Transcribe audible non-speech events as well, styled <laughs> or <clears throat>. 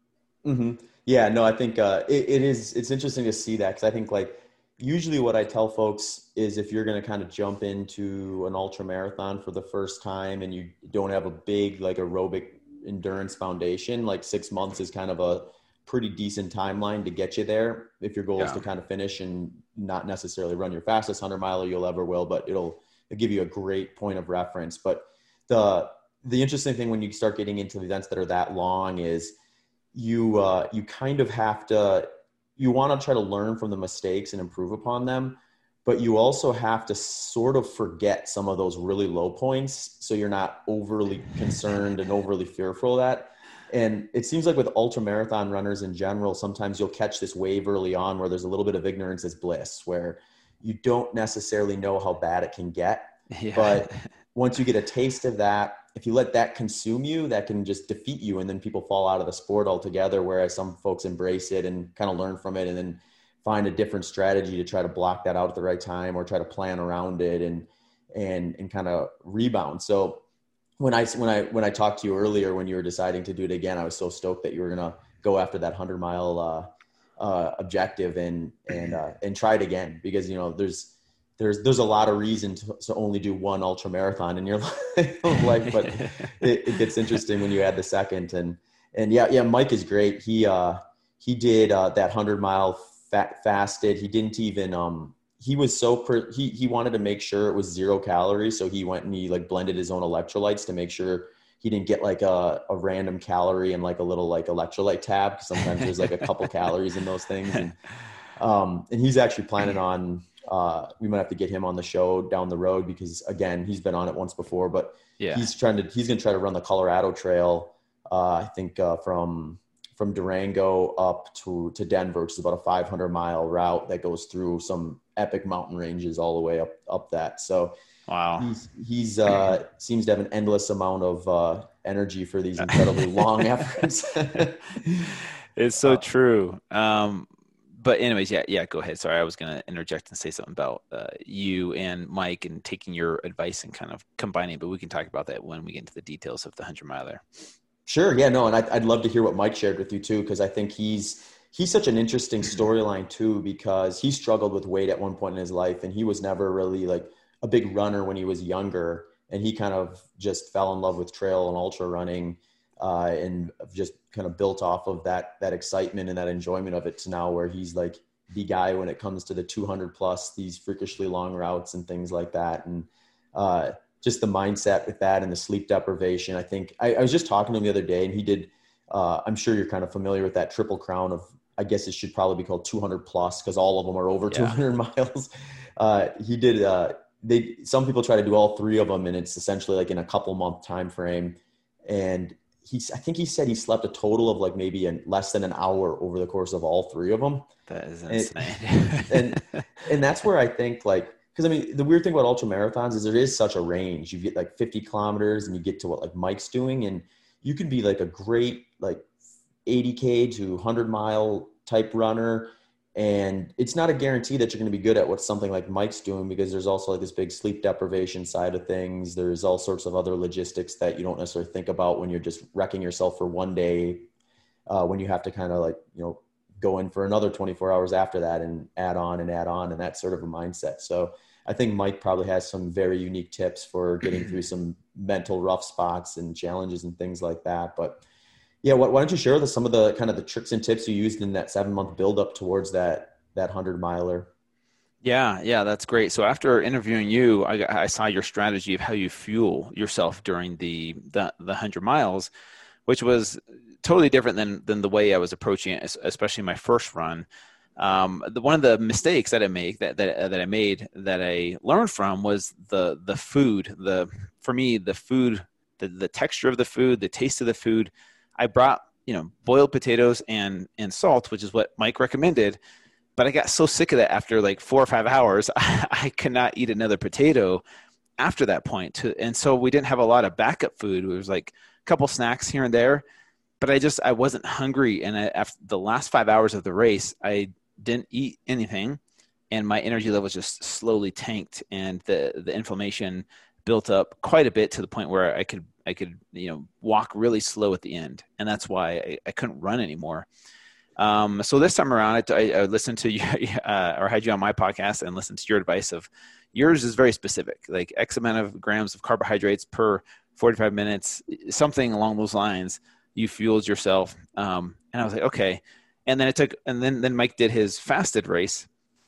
Mm-hmm. Yeah, no, I think uh, it, it is. It's interesting to see that because I think like usually what I tell folks is if you're going to kind of jump into an ultra marathon for the first time and you don't have a big like aerobic endurance foundation, like six months is kind of a pretty decent timeline to get you there. If your goal yeah. is to kind of finish and not necessarily run your fastest hundred miler you'll ever will, but it'll, it'll give you a great point of reference. But the, the interesting thing when you start getting into events that are that long is you, uh, you kind of have to, you want to try to learn from the mistakes and improve upon them but you also have to sort of forget some of those really low points so you're not overly concerned and overly fearful of that and it seems like with ultra marathon runners in general sometimes you'll catch this wave early on where there's a little bit of ignorance is bliss where you don't necessarily know how bad it can get <laughs> yeah. but once you get a taste of that if you let that consume you, that can just defeat you, and then people fall out of the sport altogether. Whereas some folks embrace it and kind of learn from it, and then find a different strategy to try to block that out at the right time, or try to plan around it and and and kind of rebound. So when I when I when I talked to you earlier when you were deciding to do it again, I was so stoked that you were gonna go after that hundred mile uh, uh, objective and and uh, and try it again because you know there's there's there's a lot of reason to, to only do one ultra marathon in your <laughs> life, but <laughs> it, it, gets interesting when you add the second. And and yeah, yeah, Mike is great. He uh, he did uh, that hundred mile fat fasted. He didn't even um, he was so per, he he wanted to make sure it was zero calories, so he went and he like blended his own electrolytes to make sure he didn't get like a, a random calorie and like a little like electrolyte tab. Sometimes there's like a couple <laughs> calories in those things, and um, and he's actually planning on uh, we might have to get him on the show down the road because again, he's been on it once before, but yeah. he's trying to he's going to try to run the Colorado Trail. Uh, I think uh, from from Durango up to to Denver, which is about a 500 mile route that goes through some epic mountain ranges all the way up up that. So wow, he's he's uh, seems to have an endless amount of uh, energy for these incredibly <laughs> long efforts. <laughs> it's so uh, true. Um, but anyways, yeah, yeah. Go ahead. Sorry, I was gonna interject and say something about uh, you and Mike and taking your advice and kind of combining. But we can talk about that when we get into the details of the hundred miler. Sure. Yeah. No. And I'd, I'd love to hear what Mike shared with you too, because I think he's he's such an interesting storyline too, because he struggled with weight at one point in his life, and he was never really like a big runner when he was younger, and he kind of just fell in love with trail and ultra running uh, and just kind of built off of that that excitement and that enjoyment of it to now where he's like the guy when it comes to the 200 plus these freakishly long routes and things like that and uh, just the mindset with that and the sleep deprivation i think I, I, was just talking to him the other day and he did uh, i'm sure you're kind of familiar with that triple crown of i guess it should probably be called 200 plus because all of them are over yeah. 200 <laughs> miles uh, he did uh, they some people try to do all three of them and it's essentially like in a couple month time frame and he's I think he said he slept a total of like maybe in less than an hour over the course of all three of them. That is insane. And <laughs> and, and that's where I think like because I mean the weird thing about ultra marathons is there is such a range. You get like 50 kilometers and you get to what like Mike's doing, and you can be like a great like 80k to 100 mile type runner and it's not a guarantee that you're going to be good at what something like Mike's doing because there's also like this big sleep deprivation side of things. There's all sorts of other logistics that you don't necessarily think about when you're just wrecking yourself for one day. Uh, when you have to kind of like you know go in for another 24 hours after that and add on and add on and that sort of a mindset. So I think Mike probably has some very unique tips for getting through <clears throat> some mental rough spots and challenges and things like that. But yeah, why, don't you share with us some of the kind of the tricks and tips you used in that seven month build up towards that that hundred miler? Yeah, yeah, that's great. So after interviewing you, I, I, saw your strategy of how you fuel yourself during the the, the hundred miles, which was totally different than than the way I was approaching it, especially my first run. Um, the, one of the mistakes that I make that, that that I made that I learned from was the the food. The for me the food, the the texture of the food, the taste of the food I brought you know boiled potatoes and and salt, which is what Mike recommended. But I got so sick of that after like four or five hours, I, <laughs> I could not eat another potato after that point. And so we didn't have a lot of backup food. It was like a couple snacks here and there, but I just I wasn't hungry. And I, after the last five hours of the race, I didn't eat anything, and my energy levels just slowly tanked, and the the inflammation built up quite a bit to the point where I could I could you know walk really slow at the end, and that's why I, I couldn't run anymore. Um, so this time around, I, I listened to <laughs> you uh, or had you on my podcast and listened to your advice of yours is very specific, like X amount of grams of carbohydrates per 45 minutes, something along those lines. You fueled yourself, um, and I was like, okay. And then it took, and then then Mike did his fasted race,